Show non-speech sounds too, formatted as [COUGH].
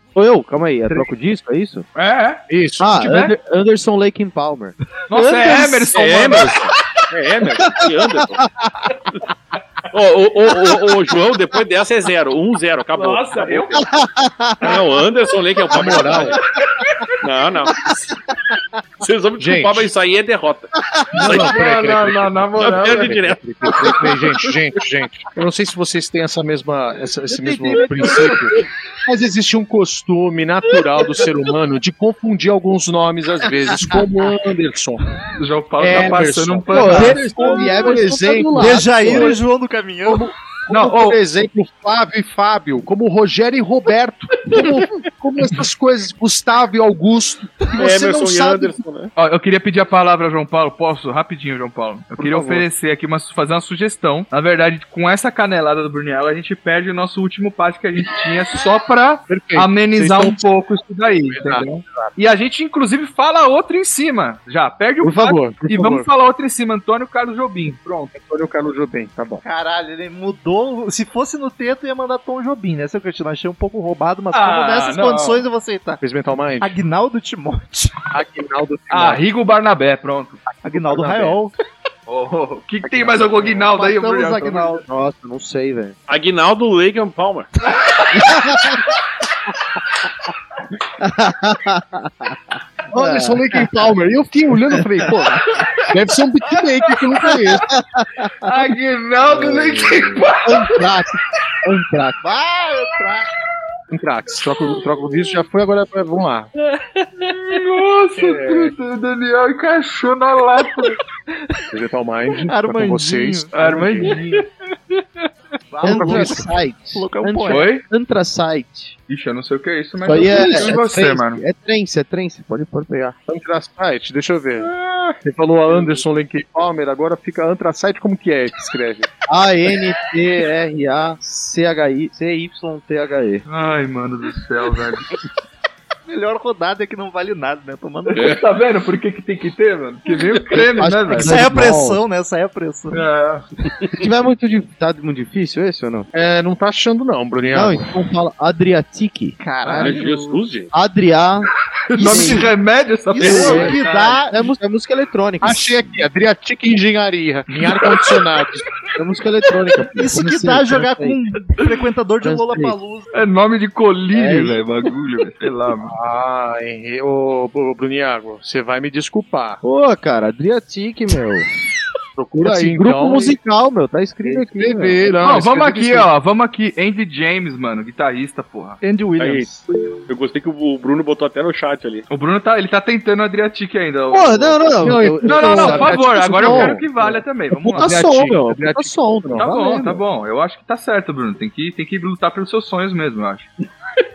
Sou eu? Calma aí, é troco disco, é isso? É, é. Isso. Ah, tiver. Ander- Anderson Lake and Palmer. Nossa, é Emerson, É mano. Emerson. É Emerson. E Anderson. [LAUGHS] Ô, ô, ô, ô, ô, João, depois dessa é zero. Um, zero. Acabou. Nossa, Acabou. eu? Não, Anderson Lake é o Palmer. Não, não. Vocês vão me desculpar, Gente. mas isso aí é derrota. Isso aí Não, não, não, não, na já moral. perde direto. Bem, gente, gente, gente. Eu não sei se vocês têm essa mesma, essa- esse mesmo princípio, mas existe um costume natural do ser humano de confundir alguns nomes às vezes, como Anderson. O João Paulo Emerson. tá passando um Pô, pano. Anderson e Anderson tá é do exemplo. lado. Dejair e João do Caminhão. Não, por é um exemplo, Flávio e Fábio, como Rogério e Roberto, como, como essas coisas, Gustavo e Augusto. que você Emerson não e sabe Anderson, né? Ó, eu queria pedir a palavra, João Paulo. Posso? Rapidinho, João Paulo. Eu queria favor. oferecer aqui, uma, fazer uma sugestão. Na verdade, com essa canelada do Bruniel, a gente perde o nosso último passe que a gente tinha só pra Perfeito. amenizar Vocês um pouco isso daí, entendeu? E a gente, inclusive, fala outra em cima. Já, perde o Por passe favor, por E favor. vamos falar outra em cima, Antônio Carlos Jobim. Pronto. Antônio Carlos Jobim, tá bom. Caralho, ele mudou. Se fosse no teto, ia mandar Tom Jobim, né? Seu Cristina, achei um pouco roubado, mas Ah, como nessas não. condições eu vou aceitar. Fez Mental Mind? Agnaldo Timote. Aguinaldo Ah, Rigo Barnabé, pronto. Agnaldo Barnabé. Raiol. Oh, O que, que tem mais algum Guinaldo aí, Matamos Brunel? Agnaldo. Nossa, não sei, velho. Aguinaldo Lake and Palmer. É. Anderson Lincoln Palmer. E eu fiquei olhando e falei, pô, Deve ser um beatmaker que eu não conheço. Aguinaldo Linkin Park. Antrax. Antrax. Um craques. Troca, o- troca o disco, já foi, agora é pra- vamos lá. Nossa, puta, o Daniel encaixou na lata. Digital Mind. tá com Armandinho. vocês. Armandinho. Anthracite. [LAUGHS] Colocar um Antra- poema. Oi? Anthracite. Ixi, eu não sei o que é isso, mas Isso aí é, eu confio em você, é, mano. é trance, é trance. Pode, pode pegar. Anthracite, deixa eu ver. Ah. Você falou a Anderson Linkin Palmer, agora fica Anthracite, como que é que escreve? A-N-T-R-A-C-H-I. C-Y-T-H-E. Ai, mano do céu, [LAUGHS] velho. Melhor rodada é que não vale nada, né? Tomando. tá vendo por que, que tem que ter, mano? Que nem o creme, né, Acho que- velho? Sai a pressão, né? Sai a pressão. É. Se tiver muito, di- tá muito difícil esse ou não? É, não tá achando não, Bruninho. Não, então fala Adriatique. Ai, Caralho. Jesus, gente. Adriá. Nome de remédio essa Isso porra. que cara. dá. É, música, é música eletrônica. Achei aqui, Adriatic Engenharia, em ar-condicionado. É música eletrônica. pô. Isso Como que assim? dá jogar com Translate. um frequentador de Translate. Lola Palusa. É nome de colírio, É. velho. Bagulho, velho. Sei lá, mano. ah, Henri- ô, ô, Bruniago, você vai me desculpar. Pô, cara, Adriatic, meu. Procura Esse aí, grupo então. musical, meu, tá escrito aqui. meu. Escrever, não, Ó, vamos aqui, escrever isso. ó. Vamos aqui. Andy James, mano, guitarrista, porra. Andy Williams. Eu gostei que o Bruno botou até no chat ali. O Bruno tá, ele tá tentando o Adriatic ainda. o- Pô, não, não, não. Não, eu- Não, não, não, por favor. Adriatic, Agora eu não. quero que valha também. Vamos lá. Puta som, Adriatic, meu. Puta Adriatic. som, meu. Tá bom, valendo. tá bom. Eu acho que tá certo, Bruno. Tem que, tem que lutar pelos seus sonhos mesmo, eu acho.